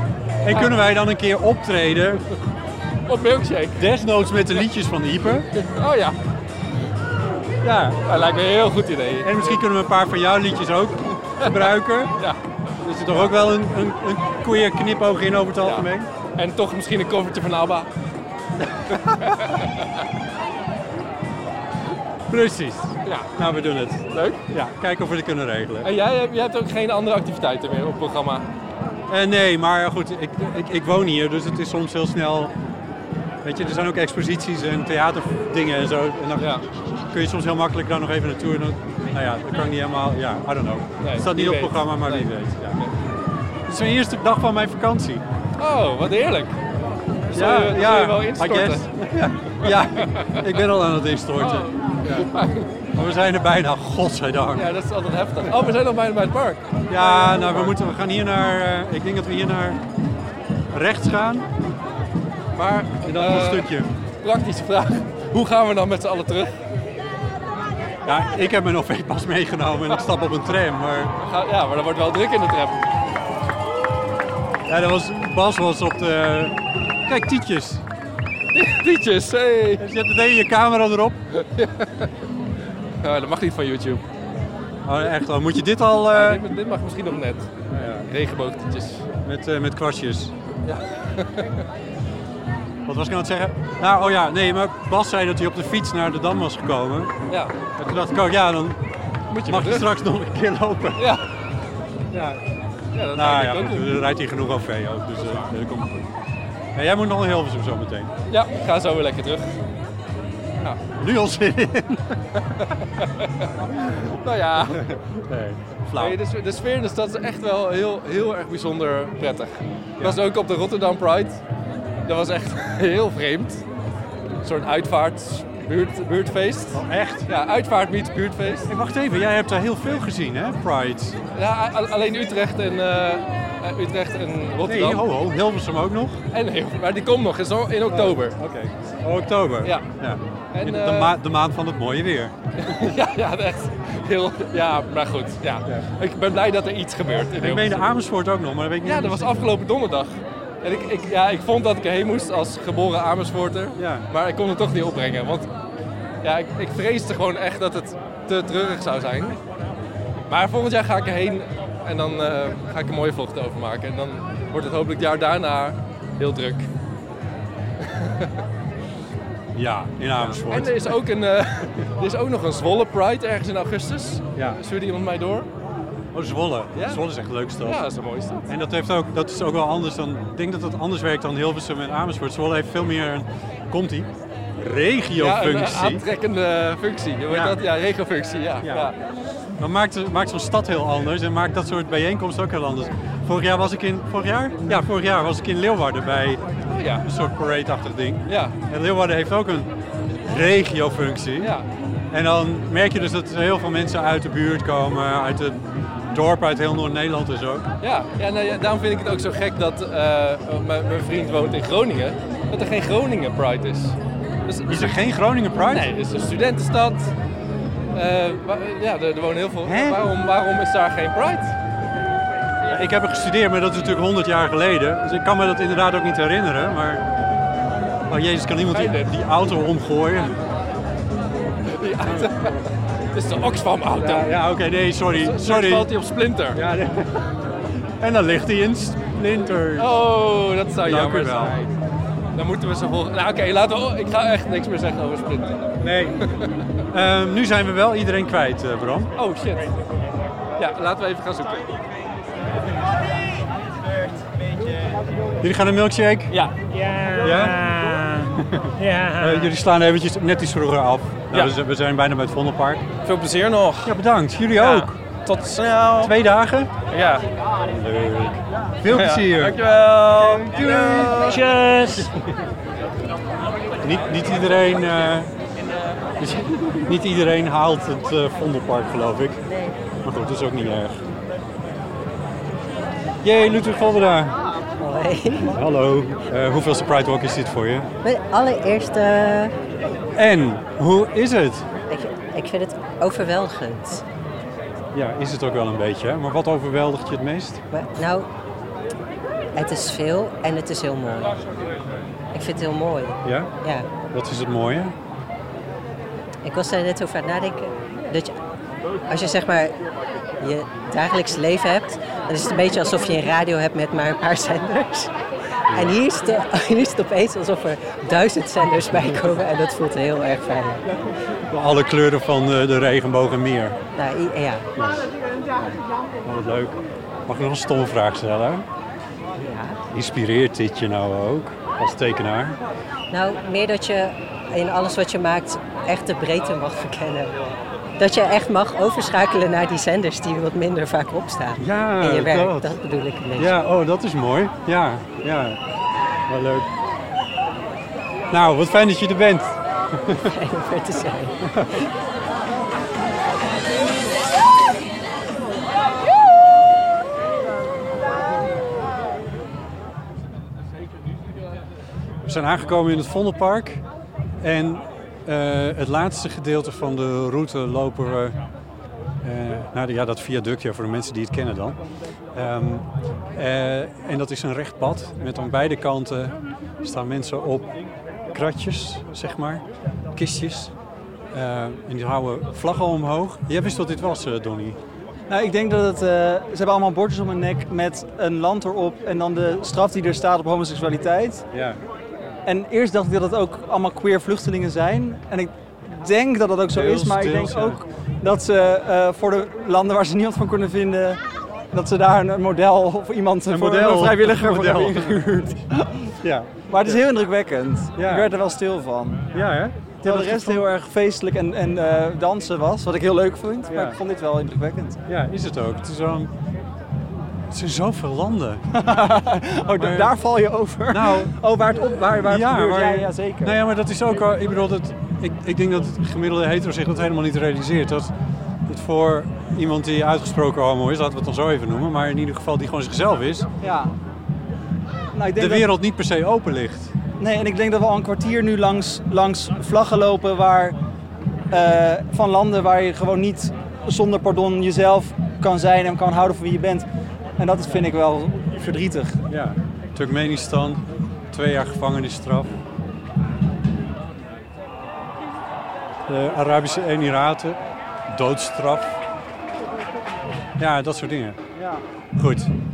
En kunnen wij dan een keer optreden, op milkshake. desnoods met de liedjes van Ieper? Oh ja, Ja. dat lijkt me een heel goed idee. En misschien kunnen we een paar van jouw liedjes ook gebruiken. Ja. Er zit toch ook wel een, een, een queer knipoog in over het algemeen? En toch misschien een covertje van ABBA. Precies. Ja, Nou, we doen het. leuk. Ja, kijken of we het kunnen regelen. En jij, hebt- jij hebt ook geen andere activiteiten meer op het programma. Eh, nee, maar goed, ik, ik, ik woon hier, dus het is soms heel snel... Weet je, er zijn ook exposities en theaterdingen en zo. En dan Ja. kun je soms heel makkelijk daar nog even naartoe. En dan, nou ja, dat kan ik niet helemaal... Ja, I don't know. Nee, het staat niet wie op het weet. programma, maar wie Nee. weet. Ja. Het is mijn eerste dag van mijn vakantie. Oh, wat heerlijk. Zal je, zal je wel I instorten? guess. ja, ja, ik ben al aan het instorten. Oh. Maar we zijn er bijna, godzijdank. Ja, dat is altijd heftig. Oh, we zijn nog bijna bij het park. Ja, nou, we, moeten, we gaan hier naar... eh, ik denk dat we hier naar rechts gaan. Maar En dan nog een eh, stukje. praktische vraag. Hoe gaan we dan met z'n allen terug? Ja, ik heb mijn OV-pas meegenomen en ik stap op een tram. Maar Ga- Ja, maar dat wordt wel druk in de tram. ja, dat was, Bas was op de... Kijk, Tietjes. Liedjes, hey. Je zet meteen je camera erop. Ja, Eh, dat mag niet van YouTube. Oh, echt al. Moet je dit al eh, Ja, dit, dit mag misschien nog net. Regenboogtjes. met, eh, met kwastjes? Wat was ik aan het zeggen? Nou, oh ja, nee, maar Bas zei dat hij op de fiets naar de Dam was gekomen. Ja, En toen dacht ik ook, ja, dan moet je mag je weer terug. straks nog een keer lopen. Ja. Ja. Ja, dat Nou denk ja, ik ook goed, doen. er rijdt hier genoeg OV ook, dus eh dat komt goed. Ja, jij moet nog een Hilversum zo meteen. Ja, ik ga zo weer lekker terug. Nu al zin in. Nou ja, Nee, nee, de, sfeer- de sfeer in de stad is echt wel heel, heel erg bijzonder prettig. Ik was ook op de Rotterdam Pride. Dat was echt heel vreemd. Een soort uitvaart, buurt, buurtfeest. Echt? Ja, uitvaart meets buurtfeest. Hey, wacht even, jij hebt daar heel veel gezien, hè? Pride. Ja, a- alleen Utrecht en, eh, eh, Utrecht en Rotterdam. Nee, ho, ho, Hilversum ook nog. en heel, maar die komt nog, is al in oktober. Oké. Oh, oktober. Ja. En, de, eh, ma- de maand van het mooie weer. ja, ja, echt heel... Ja, maar goed, ja. Ik ben blij dat er iets gebeurt. in Ik meen de Hilversum. Amersfoort ook nog, maar dat weet ik niet. Ja, dat was afgelopen donderdag. En ik, ik, ja, ik vond dat ik erheen moest als geboren Amersfoorter. Ja. Maar ik kon het toch niet opbrengen. Want ja, ik, ik vreesde gewoon echt dat het te treurig zou zijn. Maar volgend jaar ga ik erheen en dan eh, ga ik een mooie vlog erover maken. En dan wordt het hopelijk het jaar daarna heel druk. Ja, in Amersfoort. En er is ook, een, eh, er is ook nog een Zwolle Pride ergens in augustus. Ja. Stuurde iemand mij door. Oh, Zwolle. eh, Ja? Zwolle is echt leuk stad. Ja, dat is de mooiste. En dat, heeft ook, dat is ook wel anders dan... Ik denk dat dat anders werkt dan Hilversum en Amersfoort. Zwolle heeft veel meer een... Komt-ie? Ja, een Regiofunctie. eh, aantrekkende functie. Hoe heet Ja. dat? Ja, regiofunctie. Ja. Ja. Ja. Dat maakt, maakt zo'n stad heel anders en maakt dat soort bijeenkomsten ook heel anders. Vorig jaar was ik in... Vorig jaar? Ja, vorig jaar was ik in Leeuwarden bij Oh ja. Een soort parade-achtig ding. Ja. En Leeuwarden heeft ook een regiofunctie. Ja. En dan merk je dus dat er heel veel mensen uit de buurt komen, uit het dorp, uit heel Noord-Nederland dus ook. Ja, ja, nou ja, daarom vind ik het ook zo gek dat eh, mijn, mijn vriend woont in Groningen, dat er geen Groningen Pride is. Dus, Is er geen Groningen Pride? Nee, het is een studentenstad. Eh, wa- ja, er, er wonen heel veel. Hè? Waarom, waarom is daar geen Pride? Ja, Ik heb er gestudeerd, maar dat is natuurlijk 100 jaar geleden. Dus ik kan me dat inderdaad ook niet herinneren. Maar, maar jezus, kan iemand die, die auto omgooien? Die auto. Het is de Oxfam-auto. Ja, ja oké, nee, sorry. Zo- zo sorry. valt hij op Splinter. Ja, nee. En dan ligt hij in splinters. Oh, dat zou Dank u jammer wel. zijn. Dan moeten we zo volgen. Nou, oké, laten we. oh, ik ga echt niks meer zeggen over Splinter. Nee. Ehm, nu zijn we wel iedereen kwijt, eh, Bram. Oh shit. Ja, laten we even gaan zoeken. Jullie gaan een milkshake? Ja. Ja? Eh, jullie slaan eventjes net iets vroeger af. Nou, Ja. we zijn- We zijn bijna bij het Vondelpark. Veel plezier nog. Ja, bedankt. Jullie ook. Tot snel. Twee dagen. Ja. Veel plezier. Dankjewel. Doei. Tjus. Niet, niet iedereen... eh, dus niet iedereen haalt het eh, Vondelpark, geloof ik. Maar goed, dat is ook niet erg. Jee, Ludwig Voldera. Hallo. Eh, hoeveel Pride Walk is dit voor je? Mijn allereerste. En, hoe is het? Ik, ik vind het overweldigend. Ja, is het ook wel een beetje. hè? Maar wat overweldigt je het meest? Maar, nou, het is veel en het is heel mooi. Ik vind het heel mooi. Ja? Ja. Wat is het mooie? Ik was daar net over aan het nadenken. Dat je, als je zeg maar je dagelijks leven hebt, dan is het een beetje alsof je een radio hebt met maar een paar zenders. En hier is het, hier is het opeens alsof er duizend zenders bij komen en dat voelt heel erg fijn. Alle kleuren van eh, de regenboog en meer. Nou, i- ja. Oh, wat leuk. Mag ik nog een stomme vraag stellen? Inspireert dit je nou ook als tekenaar? Nou, meer dat je in alles wat je maakt echt de breedte mag verkennen. Dat je echt mag overschakelen naar die zenders die wat minder vaak opstaan. Ja, in je werk, dat. dat, bedoel ik een beetje. Ja, oh, dat is mooi. Ja, ja. Wel leuk. Nou, wat fijn dat je er bent. Fijn om er te zijn. We zijn aangekomen in het Vondelpark. En eh, het laatste gedeelte van de route lopen we eh, naar de, ja, dat viaductje voor de mensen die het kennen dan. Ehm, eh, en dat is een recht pad. Met aan beide kanten staan mensen op kratjes, zeg maar, kistjes. Eh, en die houden vlaggen omhoog. Jij wist wat dit was, eh, Donnie. Nou, ik denk dat het. eh, ze hebben allemaal bordjes om hun nek met een land erop en dan de straf die er staat op homoseksualiteit. Ja. En eerst dacht ik dat het ook allemaal queer vluchtelingen zijn. En ik denk dat dat ook zo Deels, is, maar ik denk deels, ja. ook dat ze eh, voor de landen waar ze niemand van kunnen vinden, dat ze daar een, een model of iemand eh, Een voor model. een vrijwilliger Een voor hebben model. ingehuurd. Ja. Maar het is heel indrukwekkend. Ja. Ik werd er wel stil van. Ja, hè? Terwijl de rest heel erg feestelijk en, en eh, dansen was, wat ik heel leuk vond. Maar Ja. ik vond dit wel indrukwekkend. Ja, is het ook. Het, is wel een- het zijn zoveel landen. Oh, da- daar val je over. Nou, oh, waar het op, waar, waar het gebeurt. maar- ja, ja, zeker. Nou ja, maar dat is ook al. Ik bedoel, dat, ik, ik denk dat het gemiddelde hetero zich dat helemaal niet realiseert. Dat het voor iemand die uitgesproken homo is, laten we het dan zo even noemen, maar in ieder geval die gewoon zichzelf is, Ja. Nou, ik denk de dat- wereld niet per se open ligt. nee, en ik denk dat we al een kwartier nu langs, langs vlaggen lopen waar, eh, van landen waar je gewoon niet zonder pardon jezelf kan zijn en kan houden van wie je bent. En dat vind ik wel verdrietig. Ja. Turkmenistan, twee jaar gevangenisstraf. De Arabische Emiraten, doodstraf. Ja, dat soort dingen. Ja. Goed.